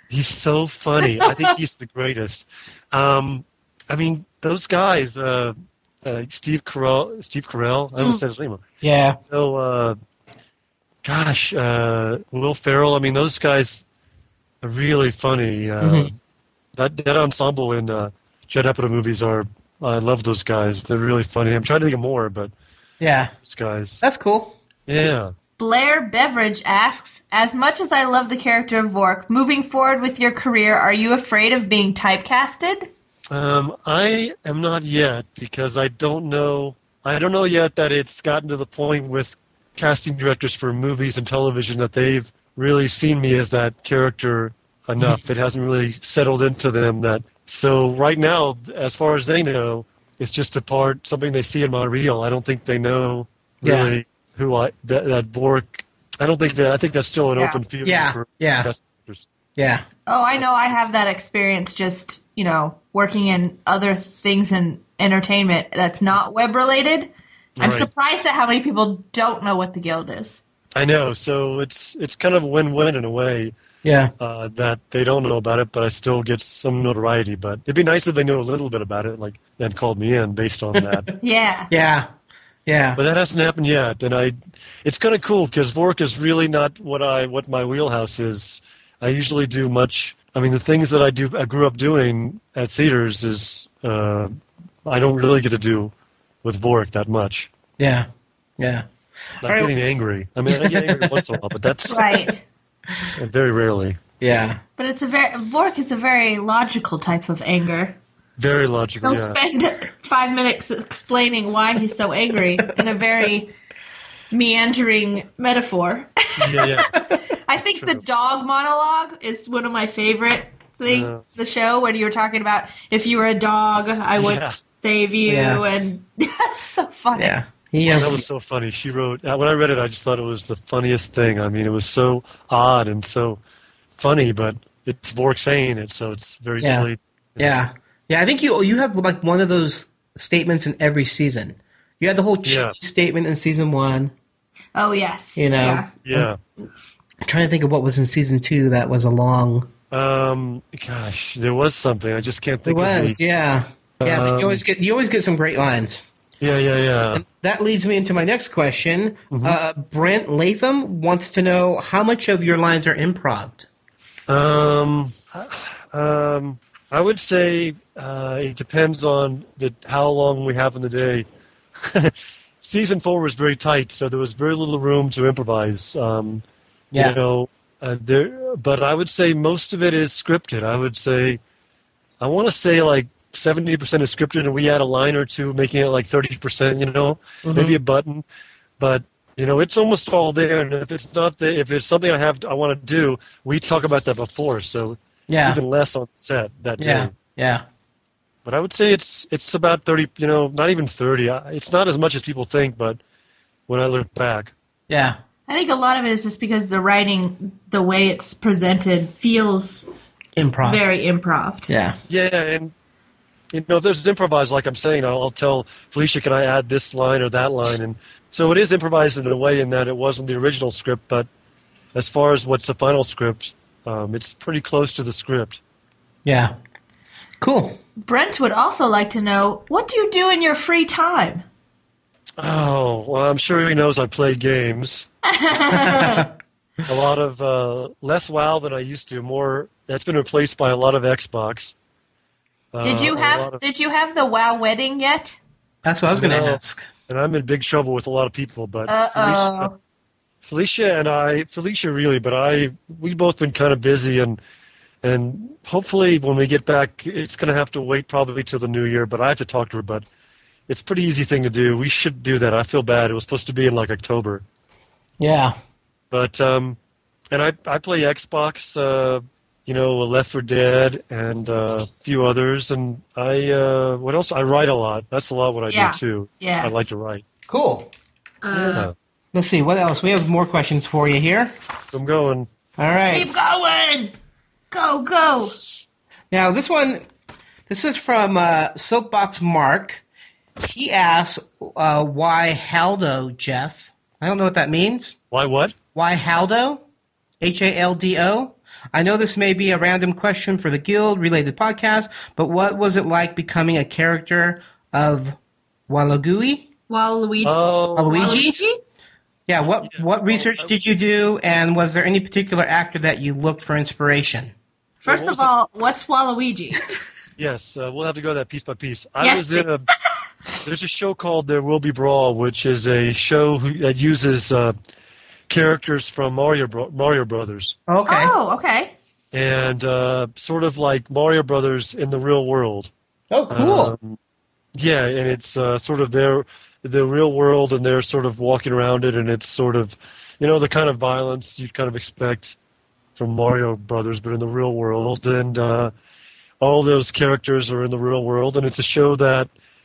He's so funny. I think he's the greatest. Um, I mean, those guys, uh, uh, Steve Carell, Steve Carell. I almost said his name. Yeah, So, uh, gosh, uh, Will Ferrell. I mean, those guys are really funny. Uh, Mhm. That that ensemble in uh, Judd Apatow movies are. I love those guys. They're really funny. I'm trying to think of more, but yeah, those guys. that's cool. Yeah. Blair Beveridge asks, "As much as I love the character of Vork, moving forward with your career, are you afraid of being typecasted?" Um, I am not yet because I don't know. I don't know yet that it's gotten to the point with casting directors for movies and television that they've really seen me as that character enough. it hasn't really settled into them that. So right now, as far as they know, it's just a part something they see in my reel. I don't think they know Yeah. really who I that, that Bork. I don't think that. I think that's still an Yeah. open field Yeah, for yeah. casting directors. Yeah, Oh, I know. I have that experience. Just you know, working in other things in entertainment that's not web related. I'm Right. surprised at how many people don't know what the guild is. I know. So it's it's kind of a win-win in a way. yeah, uh, that they don't know about it, but I still get some notoriety. But it'd be nice if they knew a little bit about it, like and called me in based on that. Yeah. yeah, yeah. but that hasn't happened yet, and I, it's kind of cool because Vork is really not what I what my wheelhouse is. I usually do much I mean, the things that I do, I grew up doing at theaters is uh, I don't really get to do with Vork that much. Yeah, yeah. I'm getting angry. I mean, I get angry once in a while, but that's Right. very rarely. Yeah. But it's a very Vork is a very logical type of anger. Very logical. He'll Yeah. spend five minutes explaining why he's so angry in a very meandering metaphor. yeah, yeah. I think the dog monologue is one of my favorite things. The show when you were talking about if you were a dog, I would Yeah. save you, Yeah. and that's so funny. Yeah, um, that was so funny. She wrote uh, when I read it, I just thought it was the funniest thing. I mean, it was so odd and so funny, but it's Bork saying it, so it's very Yeah. silly. Yeah, yeah. I think you you have like one of those statements in every season. You had the whole cheese statement in season one. Oh yes, You know, Yeah. Yeah. I'm trying to think of what was in season two that was a long. Um, gosh, there was something I just can't It think of. was, the- yeah, yeah. but you Um, always get you always get some great lines. Yeah, yeah, yeah. That leads me into my next question. Uh, Brent Latham wants to know how much of your lines are improv. Um, um, I would say uh, it depends on the how long we have in the day. Season four was very tight, so there was very little room to improvise. Um, Yeah. You know, uh, there, but I would say most of it is scripted. I would say, I want to say like seventy percent is scripted, and we add a line or two, making it like thirty percent. You know, Mhm. maybe a button, but you know, it's almost all there. And if it's not, the, if it's something I have, to, I want to do, we talk about that before, so Yeah. it's even less on set that Yeah, day. yeah, But I would say it's it's about thirty. You know, not even thirty. I- It's not as much as people think, but when I look back, yeah. I think a lot of it is just because the writing, the way it's presented, feels Improv. very improv. Yeah. Yeah, and you know, there's improvised. Like I'm saying, I'll, I'll tell Felicia, can I add this line or that line? And so it is improvised in a way in that it wasn't the original script, but as far as what's the final script, um, it's pretty close to the script. Yeah. Cool. Brent would also like to know what do you do in your free time? Oh, well, I'm sure he knows I play games. a lot of uh, less WoW than I used to. More that's been replaced by a lot of Xbox. Uh, did a you lot have of- Did you have the wow wedding yet? That's what I was going to No. ask. And I'm in big trouble with a lot of people, but Uh Felicia, oh. Felicia and I, Felicia really, but I, we've both been kind of busy, and and hopefully when we get back, it's going to have to wait probably till the new year. But I have to talk to her. But it's a pretty easy thing to do. We should do that. I feel bad. It was supposed to be in like October, Yeah. but um, and I I play Xbox, uh, you know, Left for Dead and uh, a few others, and I uh, what else? I write a lot. That's a lot what I Yeah. do too. Yeah. I like to write. Cool. Uh, Let's see what else. We have more questions for you here. I'm going. All right. Keep going. Go go. Now this one, this is from uh, Soapbox Mark. He asks uh, why Haldo, Jeff. I don't know what that means. Why what? Why Haldo? H A L D O. I know this may be a random question for the guild related podcast, but what was it like becoming a character of Walagui? Waluigi. Oh. Waluigi? Waluigi? Yeah, what what research did you do and was there any particular actor that you looked for inspiration? First What of was all, what's Waluigi? Yes, uh, we'll have to go that piece by piece. I Yes, was in a. There's a show called There Will Be Brawl, which is a show who, that uses uh, characters from Mario Bro- Mario Brothers, Okay. Oh, okay. and uh, sort of like Mario Brothers in the real world. Oh, cool. Um, yeah, and it's uh, sort of their the real world, and they're sort of walking around it, and it's sort of, you know, the kind of violence you'd kind of expect from Mario Brothers, but in the real world, and uh, all those characters are in the real world, and it's a show that